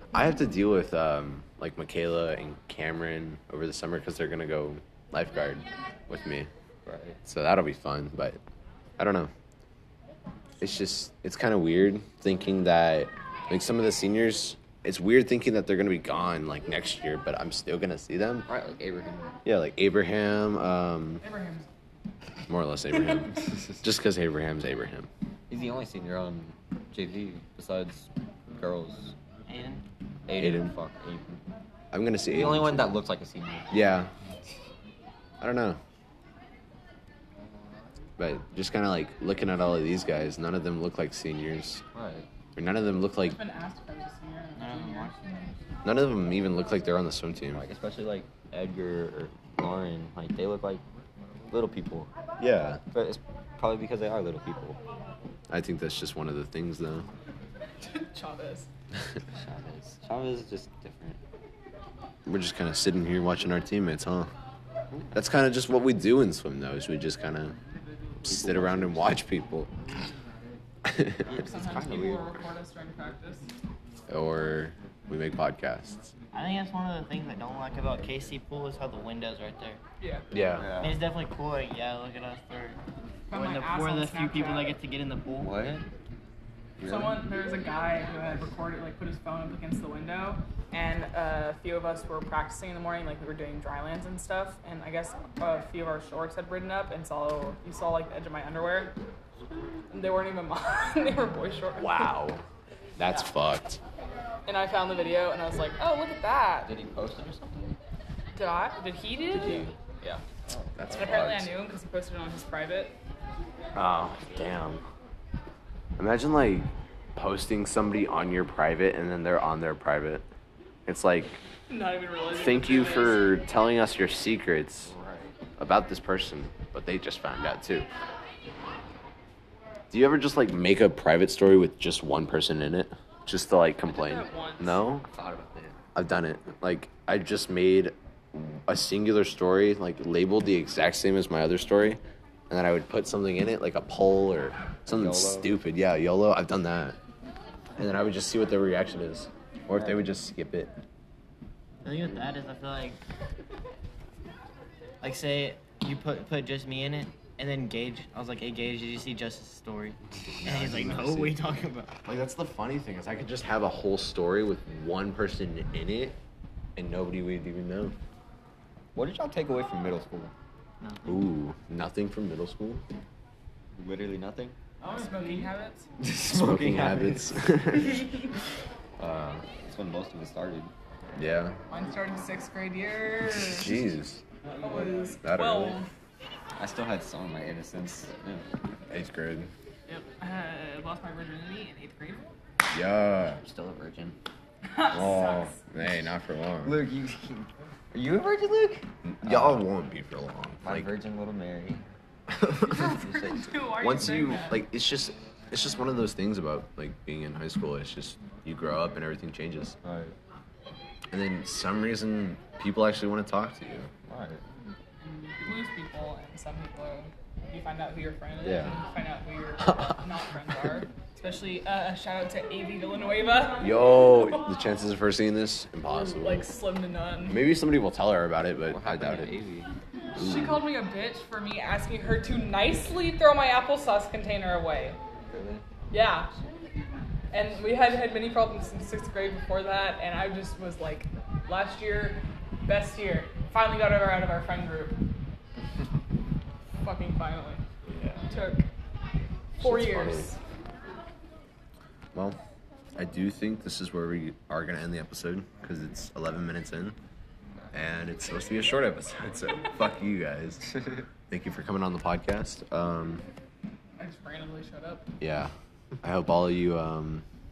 I have to deal with um like Michaela and Cameron over the summer because they're gonna go lifeguard with me. Right. So that'll be fun, but I don't know. It's just it's kind of weird thinking that like some of the seniors it's weird thinking that they're going to be gone like next year, but I'm still going to see them. Right, like Abraham. Yeah, like Abraham um Abraham's. more or less Abraham. just cuz Abraham's Abraham. He's the only senior on JV besides girls. Aiden. Aiden. Aiden. Fuck. Aiden. I'm going to see The only Aiden, one too. that looks like a senior. Yeah. I don't know. But just kind of like looking at all of these guys, none of them look like seniors. Right. Or none of them look like I've been asked if I was a senior. and I'm None of a them junior. watched none of them even look like they're on the swim team. Like especially like Edgar or Lauren. Like they look like little people. Yeah. But it's probably because they are little people. I think that's just one of the things, though. Chavez. Chavez. Chavez is just different. We're just kind of sitting here watching our teammates, huh? That's kind of just what we do in swim, though. Is we just kind of sit around and watch people, Sometimes people will record us during practice. or we make podcasts. I think that's one of the things I don't like about KC Pool is how the window's right there. Yeah. Yeah. I mean, it's definitely cool. Like, yeah, look at us. We're, Got we're my the, ass we're on the few people that Snapchat. get to get in the pool. What? Someone there was a guy who had recorded like put his phone up against the window, and uh, a few of us were practicing in the morning, like we were doing dry lands and stuff. And I guess a few of our shorts had ridden up, and so you saw like the edge of my underwear. And they weren't even mine; they were boy shorts. Wow, that's fucked. And I found the video, and I was like, "Oh, look at that! Did he post it or something? Did I? Did he do? Did you? Yeah." That's And apparently, I fucked. knew him because he posted it on his private. Oh, damn. Imagine like posting somebody on your private and then they're on their private. It's like, Not even realizing. thank who you it is. for telling us your secrets Right. about this person, but they just found out too. Do you ever just like make a private story with just one person in it? Just to like complain? that once. No? Thought about that. I've done it. Like I just made a singular story, like labeled the exact same as my other story, and then I would put something in it, like a poll or something YOLO. stupid. Yeah, YOLO. I've done that, and then I would just see what their reaction is, or if they would just skip it. The thing with that is, I feel like, like say you put put just me in it, and then Gage. I was like, "Hey Gage, did you see Justice's story?" And he's like, didn't "No, see what are you it." talking about?" Like that's the funny thing is I could just have a whole story with one person in it, and nobody would even know. What did y'all take away from middle school? Nothing. Ooh, nothing from middle school. Literally nothing. Oh, smoking habits. Smoking habits. uh, That's when most of it started. yeah. Mine started sixth grade year. Jeez. I was That early. twelve. I still had some of my innocence. Yeah. Eighth grade. Yep. I lost my virginity in eighth grade. Yeah. I'm still a virgin. Oh, Sucks. hey, not for long. uh, Luke, you are you a virgin, Luke? Y'all won't be for long. My virgin little Mary. Why are once saying you that? like it's just it's just one of those things about like being in high school it's just you grow up and everything changes All right. and then some reason people actually want to talk to you All right. you lose people, and some people are, you find out who your friend is, Yeah. and you find out who your not friends are. Especially uh, shout out to AV Villanueva. yo the chances of her seeing this impossible Like slim to none. maybe somebody will tell her about it but What i happened doubt to it Avery? She called me a bitch for me asking her to nicely throw my applesauce container away. Really? Yeah. And we had had many problems in sixth grade before that, and I just was like, last year, best year. Finally got her out of our friend group. Fucking finally. Took four Shit's years. funny. well i do think this is where we are going to end the episode because it's 11 minutes in and it's supposed to be a short episode so fuck you guys thank you for coming on the podcast um I just randomly showed up. yeah i hope all of you um